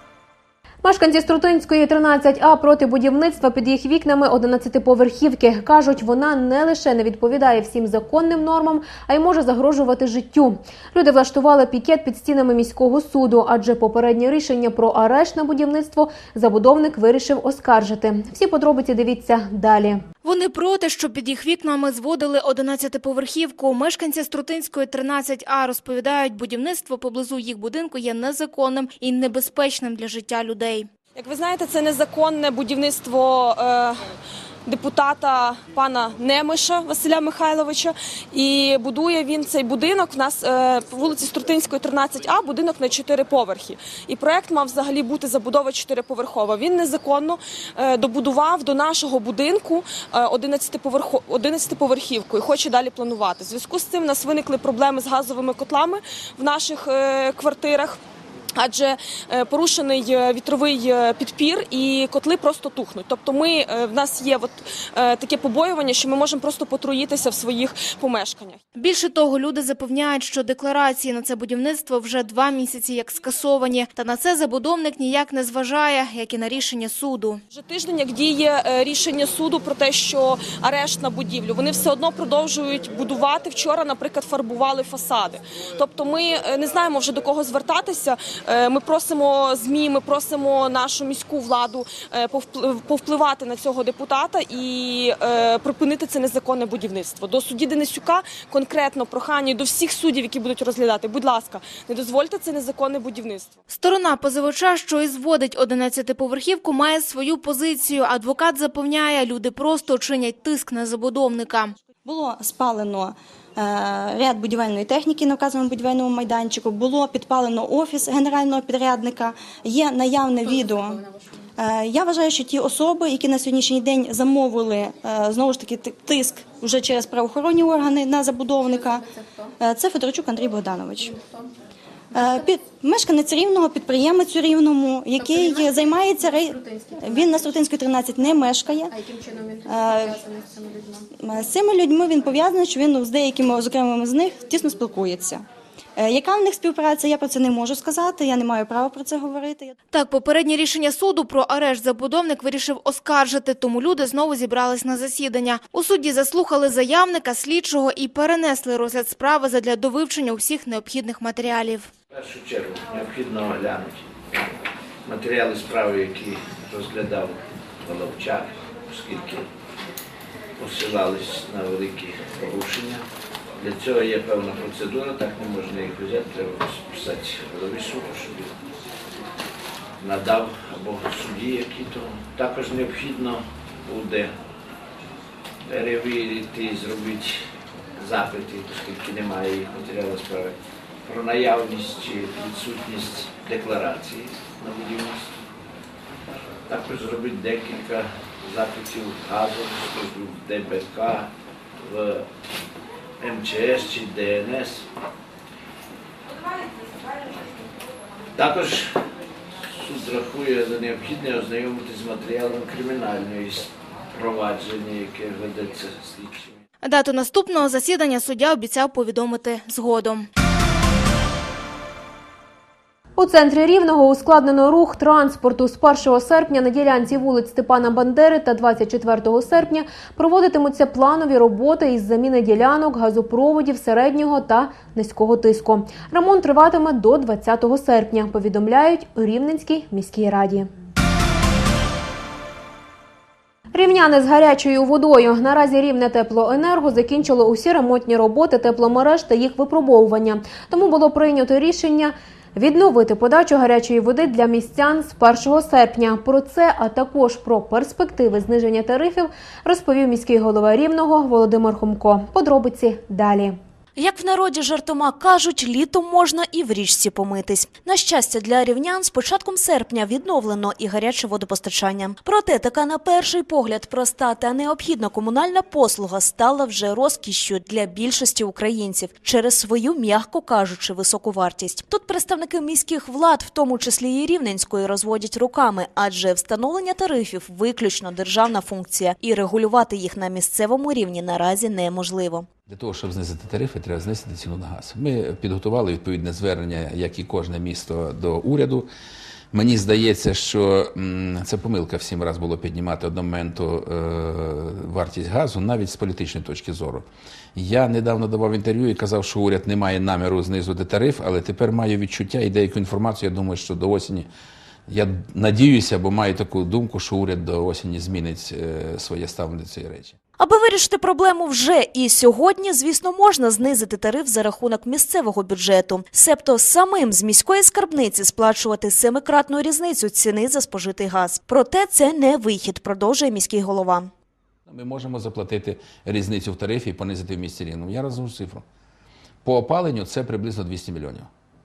Мешканці Струтинської 13А проти будівництва під їх вікнами 11-поверхівки кажуть, вона не лише не відповідає всім законним нормам, а й може загрожувати життю. Люди влаштували пікет під стінами міського суду, адже попереднє рішення про арешт на будівництво забудовник вирішив оскаржити. Всі подробиці дивіться далі. Вони проти, щоб під їх вікнами зводили 11-поверхівку. Мешканці Струтинської 13А розповідають, будівництво поблизу їх будинку є незаконним і небезпечним для життя людей. Як ви знаєте, це незаконне будівництво е, депутата пана Немиша Василя Михайловича. І будує він цей будинок. У нас е, по вулиці Струтинської, 13А, будинок на 4 поверхи. І проект мав взагалі бути забудова 4-поверхова. Він незаконно е, добудував до нашого будинку е, 11-поверхо- 11-поверхівку і хоче далі планувати. В зв'язку з цим у нас виникли проблеми з газовими котлами в наших е, квартирах. Адже е, порушений е, вітровий е, підпір і котли просто тухнуть. Тобто, ми в нас є от таке побоювання, що ми можемо просто потруїтися в своїх помешканнях. Більше того, люди запевняють, що декларації на це будівництво вже два місяці як скасовані. Та на це забудовник ніяк не зважає, як і на рішення суду. Вже тиждень, як діє рішення суду про те, що арешт на будівлю, вони все одно продовжують будувати. Вчора, наприклад, фарбували фасади. Тобто, ми не знаємо вже до кого звертатися. Е, Ми просимо змі, ми просимо нашу міську владу е, повпливати на цього депутата і е, припинити це незаконне будівництво. До судді Денисюка конкретно прохання до всіх суддів, які будуть розглядати. Будь ласка, не дозвольте це незаконне будівництво. Сторона позивача, що і зводить 11-поверхівку, має свою позицію. Адвокат запевняє, люди просто чинять тиск на забудовника. Було спалено ряд будівельної техніки на вказаному будівельному майданчику, було підпалено офіс генерального підрядника, є наявне відео. Е, Я вважаю, що ті особи, які на сьогоднішній день замовили е, знову ж таки ти- тиск вже через правоохоронні органи на забудовника, е, це Федорчук Андрій Богданович. Е, Під мешканець рівного, підприємець у рівному, який займається він на Струтинської 13 не мешкає. А яким чином він пов'язаний з цими людьми? З цими людьми він пов'язаний, що він з деякими з окремими з них тісно спілкується. Е, Яка в них співпраця, я про це не можу сказати, я не маю права про це говорити. Так, попереднє рішення суду про арешт забудовник вирішив оскаржити, тому люди знову зібрались на засідання. У суді заслухали заявника, слідчого і перенесли розгляд справи задля довивчення усіх необхідних матеріалів. В першу чергу необхідно оглянути матеріали справи, які розглядав Головчак, оскільки посилались на великі порушення. Для цього є певна процедура, так не можна їх взяти, треба писати голові суду, щоб надав або судді які то. Також необхідно буде перевірити зробити запити, оскільки немає їх матеріалу справи, про наявність чи відсутність декларації на будівництво. Також зробити декілька запитів газу, в ДБК, в МЧС чи ДНС. Також суд рахує за необхідне ознайомитись з матеріалом кримінальної провадження, яке ведеться слідчими. Дату наступного засідання суддя обіцяв повідомити згодом. У центрі Рівного ускладнено рух транспорту з 1 серпня на ділянці вулиць Степана Бандери та 24 серпня проводитимуться планові роботи із заміни ділянок газопроводів середнього та низького тиску. Ремонт триватиме до 20 серпня, повідомляють у Рівненській міській раді. Рівняни з гарячою водою. Наразі рівне теплоенерго закінчило усі ремонтні роботи тепломереж та їх випробовування. Тому було прийнято рішення відновити подачу гарячої води для містян з 1 серпня. Про це, а також про перспективи зниження тарифів, розповів міський голова Рівного Володимир Хомко. Подробиці далі. Як в народі жартома кажуть, літом можна і в річці помитись. На щастя, для рівнян з початком серпня відновлено і гаряче водопостачання. Проте така на перший погляд проста та необхідна комунальна послуга стала вже розкішшю для більшості українців через свою, м'яко кажучи, високу вартість. Тут представники міських влад, в тому числі і рівненської, розводять руками, адже встановлення тарифів виключно державна функція, і регулювати їх на місцевому рівні наразі неможливо. Для того, щоб знизити тарифи, треба знизити ціну на газ. Ми підготували відповідне звернення, як і кожне місто до уряду. Мені здається, що це помилка всім раз було піднімати одномоменту е, вартість газу, навіть з політичної точки зору. Я недавно давав інтерв'ю і казав, що уряд не має наміру знизити тариф, але тепер маю відчуття і деяку інформацію. Я думаю, що до осені я надіюся, бо маю таку думку, що уряд до осені змінить е, своє ставлення цієї речі. Вирішити проблему вже і сьогодні, звісно, можна знизити тариф за рахунок місцевого бюджету, себто самим з міської скарбниці сплачувати семикратну різницю ціни за спожитий газ. Проте це не вихід, продовжує міський голова. Ми можемо заплатити різницю в тарифі і понизити в місті рівному. Я розумію цифру. По опаленню це приблизно 200 мільйонів.